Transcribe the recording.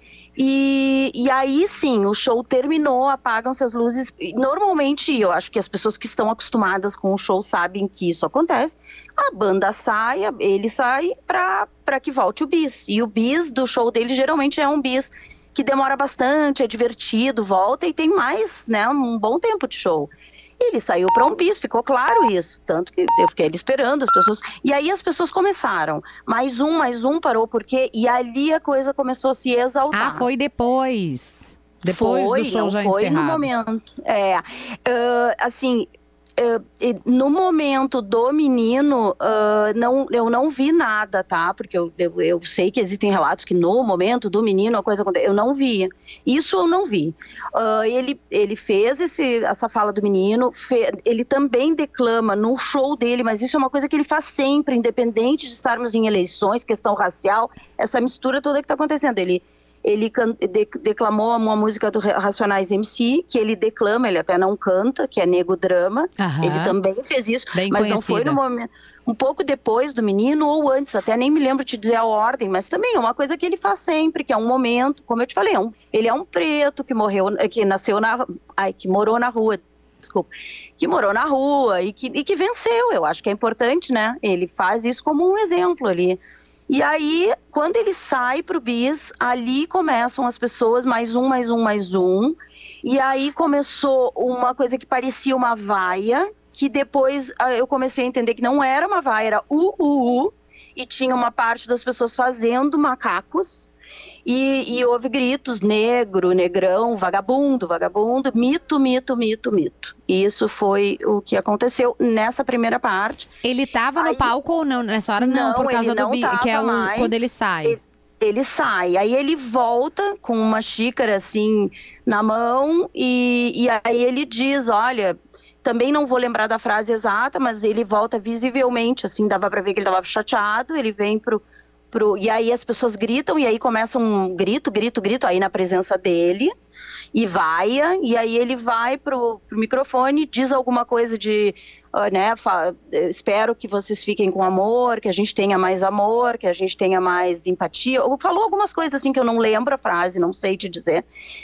e, e aí sim, o show terminou, apagam-se as luzes. Normalmente, eu acho que as pessoas que estão acostumadas com o show sabem que isso acontece. A banda sai, ele sai para que volte o bis. E o bis do show dele geralmente é um bis que demora bastante, é divertido, volta e tem mais, né, um bom tempo de show. Ele saiu para um bis, ficou claro isso. Tanto que eu fiquei ali esperando as pessoas. E aí as pessoas começaram. Mais um, mais um parou, porque. E ali a coisa começou a se exaltar. Ah, foi depois. Depois foi, do show já foi encerrado. no momento. É. Uh, assim, no momento do menino, uh, não, eu não vi nada, tá? Porque eu, eu, eu, sei que existem relatos que no momento do menino a coisa aconteceu. Eu não vi. Isso eu não vi. Uh, ele, ele fez esse, essa fala do menino, ele também declama no show dele, mas isso é uma coisa que ele faz sempre, independente de estarmos em eleições, questão racial, essa mistura toda que está acontecendo. Ele ele de, declamou uma música do Racionais MC, que ele declama, ele até não canta, que é Nego Drama. Aham. Ele também fez isso, Bem mas conhecida. não foi no momento. Um pouco depois do menino ou antes, até nem me lembro te dizer a ordem, mas também é uma coisa que ele faz sempre, que é um momento, como eu te falei, é um, ele é um preto que morreu, que nasceu na, ai, que morou na rua, desculpa, que morou na rua e que, e que venceu. Eu acho que é importante, né? Ele faz isso como um exemplo ali. E aí, quando ele sai para o bis, ali começam as pessoas, mais um, mais um, mais um. E aí começou uma coisa que parecia uma vaia, que depois ah, eu comecei a entender que não era uma vaia, era u, u, u. E tinha uma parte das pessoas fazendo macacos. E, e, houve gritos negro, negrão, vagabundo, vagabundo, mito, mito, mito, mito. E isso foi o que aconteceu nessa primeira parte. Ele estava no palco ou não? Nessa hora não, não por causa do bi, que é o, mais. quando ele sai. Ele, ele sai, aí ele volta com uma xícara assim na mão e, e aí ele diz, olha, também não vou lembrar da frase exata, mas ele volta visivelmente, assim, dava para ver que ele estava chateado, ele vem pro Pro, e aí as pessoas gritam, e aí começa um grito, grito, grito, aí na presença dele. e vaia, e aí ele vai pro, pro microfone, diz alguma coisa de, né, fa- espero que vocês fiquem com amor, que a gente tenha mais amor, que a gente tenha mais empatia. Ou falou algumas coisas assim que eu não lembro a frase, não sei te dizer.